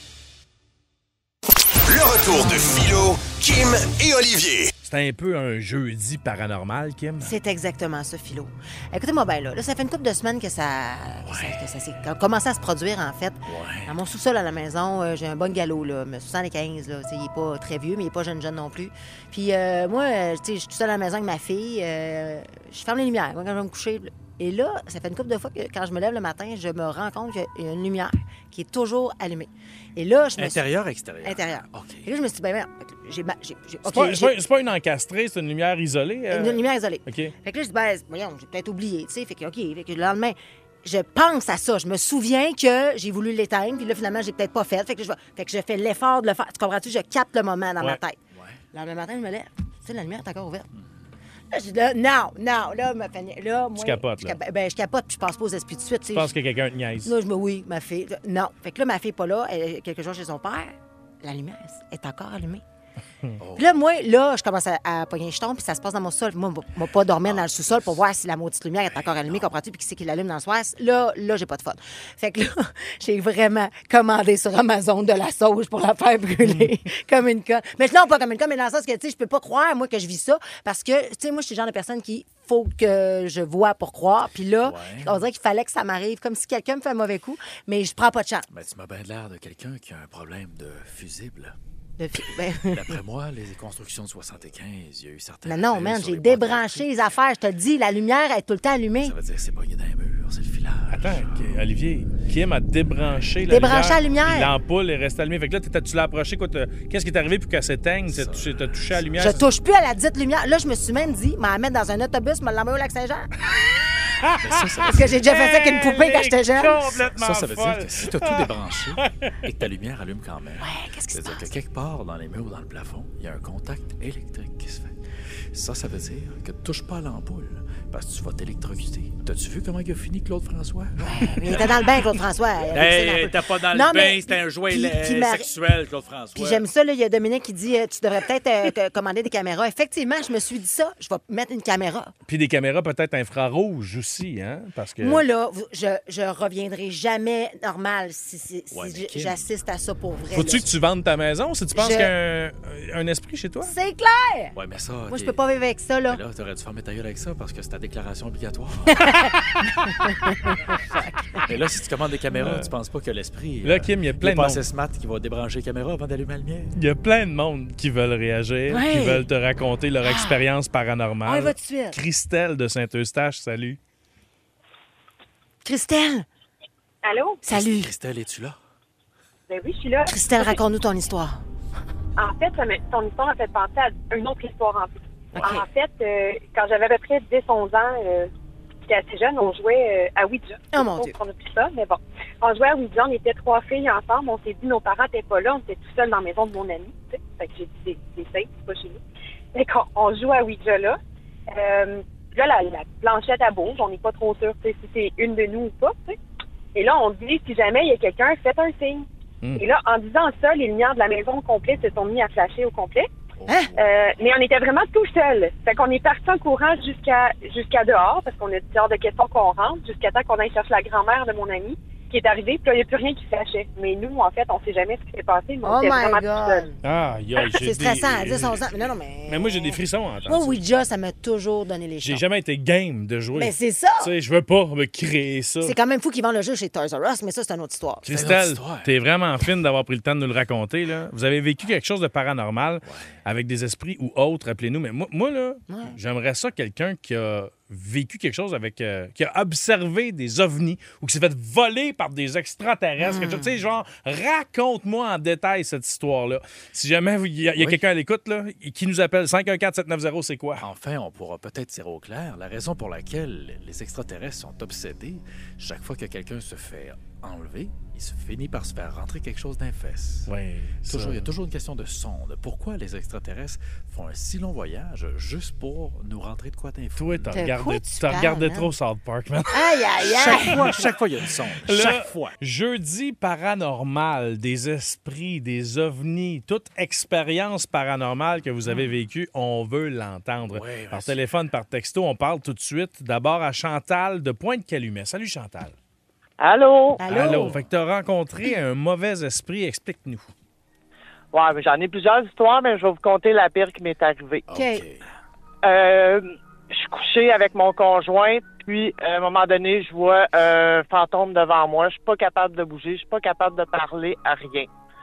Le retour de Philo, Kim et Olivier. C'est un peu un jeudi paranormal, Kim. C'est exactement ça, Philo. Écoutez-moi bien, là, Là, ça fait une couple de semaines que ça, que ça- que ça s'est com- commencé à se produire, en fait. Dans mon sous-sol à la maison, euh, j'ai un bon galop, là, mais 75, là, Tu sais, il est pas très vieux, mais il est pas jeune jeune non plus. Puis euh, moi, euh, tu sais, je suis tout seul à la maison avec ma fille, euh, je ferme les lumières, moi, quand je vais me coucher. Et là, ça fait une couple de fois que quand je me lève le matin, je me rends compte qu'il y a une lumière qui est toujours allumée. Et là, je me suis... Intérieur, extérieur. Intérieur. OK. Et là, je me suis dit, ben merde, j'ai... ma- j'ai- j'ai- C'est ok, pas- c'est j'ai- pas, c'est pas une encastrée, c'est une lumière isolée. euh? une lumière isolée. OK. Fait que là, je dis, ben, voyons, j'ai peut-être oublié, tu sais. Fait que, OK, fait que le lendemain, je pense à ça. Je me souviens que j'ai voulu l'éteindre, puis là, finalement, j'ai peut-être pas fait. Fait que, je, vais- fait que je fais l'effort de le faire. Tu comprends-tu? Je capte le moment dans ma Ouais. tête. Le lendemain matin, je me lève. Tu sais, la lumière est encore ouverte. Là, je dis, là, non, non, là, ma famille, là, moi. capotes, je là. capa- ben, je capote, puis je passe pas aux esprits tout de suite, tu sais. Je pense que quelqu'un te niaise. Là, je me oui, ma fille. Non. Fait que là, ma fille est pas là. Elle est quelques jours chez son père. La lumière est encore allumée. Puis là, moi, là, je commence à, à pogner je tombe, puis ça se passe dans mon sol. Moi, je vais pas dormir dans le sous-sol pour voir si la maudite lumière est encore allumée, comprends-tu, puis qui c'est qui l'allume dans le soir. Là, là, j'ai pas de fun. Fait que là, j'ai vraiment commandé sur Amazon de la sauge pour la faire brûler Mm. comme une conne. Mais non, pas comme une conne, mais dans le sens que, tu sais, je peux pas croire, moi, que je vis ça, parce que, tu sais, moi, je suis le genre de personne qui faut que je vois pour croire. Puis là, on dirait qu'il fallait que ça m'arrive, comme si quelqu'un me fait un mauvais coup, mais je prends pas de chance. Mais tu m'as bien l'air de quelqu'un qui a un problème de fusible. De- ben, D'après moi, les constructions de 75, il y a eu certains. Mais non, appels man, sur j'ai les boîtes débranché électriques. les affaires. Je te dis, la lumière est tout le temps allumée. Ça veut dire que c'est pogné d'un mur, c'est le filage. Attends, ok, Olivier, Kim a débranché la Débranché la lumière. lumière. L'ampoule est restée allumée. Fait que là, t'étais- tu l'as approché. quoi, t'as- Qu'est-ce qui est arrivé pour qu'elle s'éteigne? T'as touché, t'as touché à la lumière? Je touche plus à la dite lumière. Là, je me suis même dit, m'en mettre dans un autobus, me l'envoyer au lac Saint-Jean. Parce que j'ai déjà fait ça avec une poupée quand j'étais jeune. Ça, ça veut dire que si t'as tout débranché et que ta lumière allume quand même, qu'est-ce ça veut dire que quelque part dans les murs ou dans le plafond, il y a un contact électrique qui se fait. Ça, ça veut dire que touche pas à l'ampoule parce que tu vas t'électrocuter. T'as-tu vu comment il a fini Claude François? Il était dans le bain, Claude François. Il avait glissé dans le Hey, bain. t'as pas dans Non, le bain, mais- c'était un jouet puis- euh, puis Marie- sexuel, Claude François. Puis j'aime ça, là, il y a Dominique qui dit euh, Tu devrais peut-être euh, te commander des caméras. Effectivement, je me suis dit ça, je vais mettre une caméra. Puis des caméras peut-être infrarouges aussi, hein? Parce que... Moi, là, vous- je, je reviendrai jamais normal si, si- si Ouais, mais j- Kim. j'assiste à ça pour vrai. Faut-tu là. que tu vendes ta maison si tu penses Je- qu'un un esprit chez toi? C'est clair! Ouais, mais ça. Moi, je t'es- peux pas vivre avec ça, là. Mais là, t'aurais dû faire métal avec ça parce que c'est ta déclaration obligatoire. Mais là, si tu commandes des caméras, Euh. tu penses pas que l'esprit. euh, Là, Kim, il y a plein de passé monde. smart qui va débrancher les caméras avant d'allumer la lumière. Il y a plein de monde qui veulent réagir, Ouais. qui veulent te raconter leur expérience paranormale. Ah. On y va tout de suite. Christelle de Saint-Eustache, salut. Christelle! Allô? Salut! Christelle, es-tu là? Ben oui, je suis là. Christelle, raconte-nous ton histoire. En fait, ça me- ton histoire m'a fait penser à une autre histoire en fait. En fait, euh, quand j'avais à peu près 10-11 ans, euh, j'étais assez jeune, on jouait euh, à Ouija. Oh, mon Dieu. On n'a plus ça, mais bon. On jouait à Ouija, on était trois filles ensemble. On s'est dit, nos parents n'étaient pas là, on était tout seuls dans la maison de mon ami. tu sais. Fait que j'ai dit, c'est- c'est safe, c'est pas chez nous. Et quand on joue à Ouija là, euh, là, la, la planchette à bouge, on n'est pas trop sûr tu sais, si c'est une de nous ou pas. tu sais. Et là, on dit, si jamais il y a quelqu'un, faites un signe. Hmm. Mm. Et là, en disant ça, les lumières de la maison au complet se sont mis à flasher au complet. Hein? Euh, mais on était vraiment tout seul. Fait qu'on est parti en courant jusqu'à jusqu'à dehors, parce qu'on a dit hors de question qu'on rentre, jusqu'à temps qu'on aille chercher la grand-mère de mon ami, qui est arrivée, puis là, il n'y a plus rien qui flashait. Mais nous, en fait, on sait jamais ce qui s'est passé, mais on Oh était my God. vraiment tout seul. Ah, yo, j'ai C'est stressant, à des- 10, 11 ans. Mais non, non, mais. Mais moi, j'ai des frissons en entendant Moi, ça. Ouija, ça m'a toujours donné les J'ai choses. jamais été game de jouer. Mais Ben, c'est ça! Tu sais, je veux pas me créer ça. C'est quand même fou qu'ils vendent le jeu chez Toys R Us, mais ça, c'est une autre histoire. Christelle, t'es vraiment fine d'avoir pris le temps de nous le raconter. Là. Vous avez vécu quelque chose de paranormal avec des esprits ou autres, appelez-nous. Mais moi, moi là, j'aimerais ça quelqu'un qui a vécu quelque chose avec... euh, qui a observé des ovnis ou qui s'est fait voler par des extraterrestres. quelque chose. Tu sais, genre, raconte-moi en détail cette histoire-là. Si jamais vous- il y a, il y a Oui. quelqu'un à l'écoute là, qui nous appelle 514-790, c'est quoi? Enfin, on pourra peut-être tirer au clair la raison pour laquelle les extraterrestres sont obsédés. Chaque fois que quelqu'un se fait enlever, il se finit par se faire rentrer quelque chose d'un fesse. Oui. Toujours, il y a toujours une question de sonde. Pourquoi les extraterrestres font un si long voyage juste pour nous rentrer de quoi d'info? Toi, t'as De quoi regardé, tu t'as parles, regardé hein? trop South Park, man. Aïe, aïe, aïe. Chaque fois, chaque fois, il y a une sonde. Là, Chaque fois. Jeudi paranormal, des esprits, des ovnis, toute expérience paranormale que vous avez vécue, on veut l'entendre. par téléphone, par texto, on parle tout de suite. D'abord à Chantal de Pointe-Calumet. Salut Chantal. Allô? Fait que t'as rencontré un mauvais esprit, explique-nous. Ouais, mais j'en ai plusieurs histoires, mais je vais vous conter la pire qui m'est arrivée. OK. Euh, je suis couché avec mon conjoint, puis euh, à un moment donné, je vois un fantôme devant moi. Je suis pas capable de bouger, je suis pas capable de parler à rien.